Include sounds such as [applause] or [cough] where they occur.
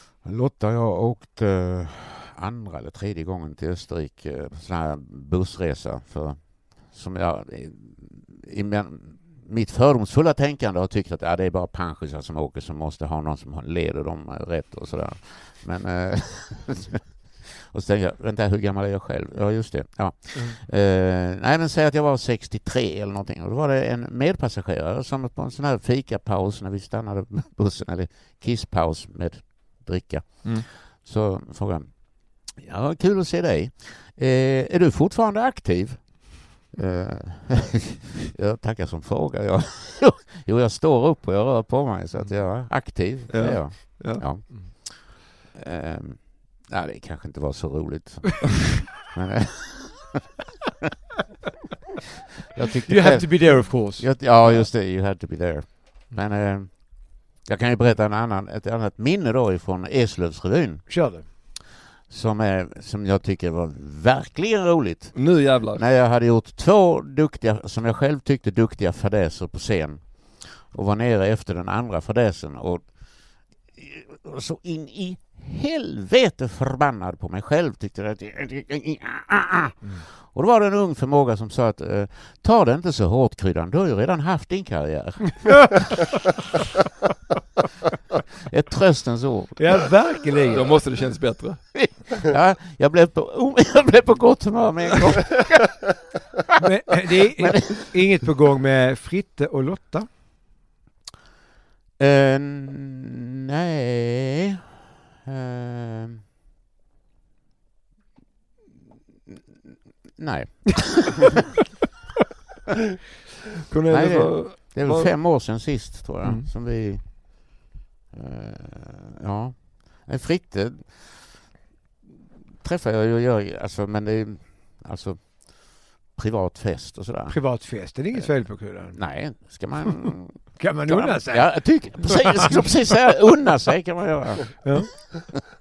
Lotta och jag åkte andra eller tredje gången till Österrike eh, på sån här bussresa för som jag i, i men- mitt fördomsfulla tänkande har tyckt att ja, det är bara pensionärer som åker som måste ha någon som leder dem eh, rätt och sådär. Men... Eh, [laughs] och så tänkte jag, vänta, hur gammal är jag själv? Ja, just det. Ja. Mm. Eh, nej, men säg att jag var 63 eller någonting. Och då var det en medpassagerare som på en sån här fikapaus när vi stannade på bussen, eller kisspaus med dricka, Mm. så frågade han, ja, kul att se dig. Eh, är du fortfarande aktiv? Eh, [laughs] jag tackar som fråga. Jag, [laughs] jo, jag står upp och jag rör på mig så att jag är aktiv. det är Ja. jag. Ja. Mm. Ja. Ehm, nej, det kanske inte var så [laughs] roligt. Men, eh, jag tyckte You have själv, to be there of course. jag, ja, just det, you had to be there. Men eh, jag kan ju berätta en annan, ett annat minne då ifrån Eslövsrevyn Kör du. som, är, som jag tycker var verkligen roligt. Nu jävlar! När jag hade gjort två duktiga, som jag själv tyckte duktiga fadäser på scen och var nere efter den andra fadäsen och, och så in i helvete förbannad på mig själv tyckte jag att ah, och då var det en ung förmåga som sa att eh, ta det inte så hårt kryddan, du har ju redan haft din karriär. Ett tröstens ord. Ja, Då verkligen. måste det känns bättre. Ja, jag, blev på, [laughs] jag blev på gott humör med en gång. Men eh, det är inget på gång med Fritte och Lotta. Eh, nej. Ehm. nej, Cornelius Nej, det- har- det är väl Vad- fem år sedan sist tror jag Mm. som vi... eh, ja. Nej, Fritte träffar jag ju och gör, alltså, men det är alltså privat fest och sådär. Privatfest, det är inget fel på Kryddan. Nej, ska man... Kan man unna sig? Ja, jag tycker, precis, jag skulle precis säga unna sig kan man göra.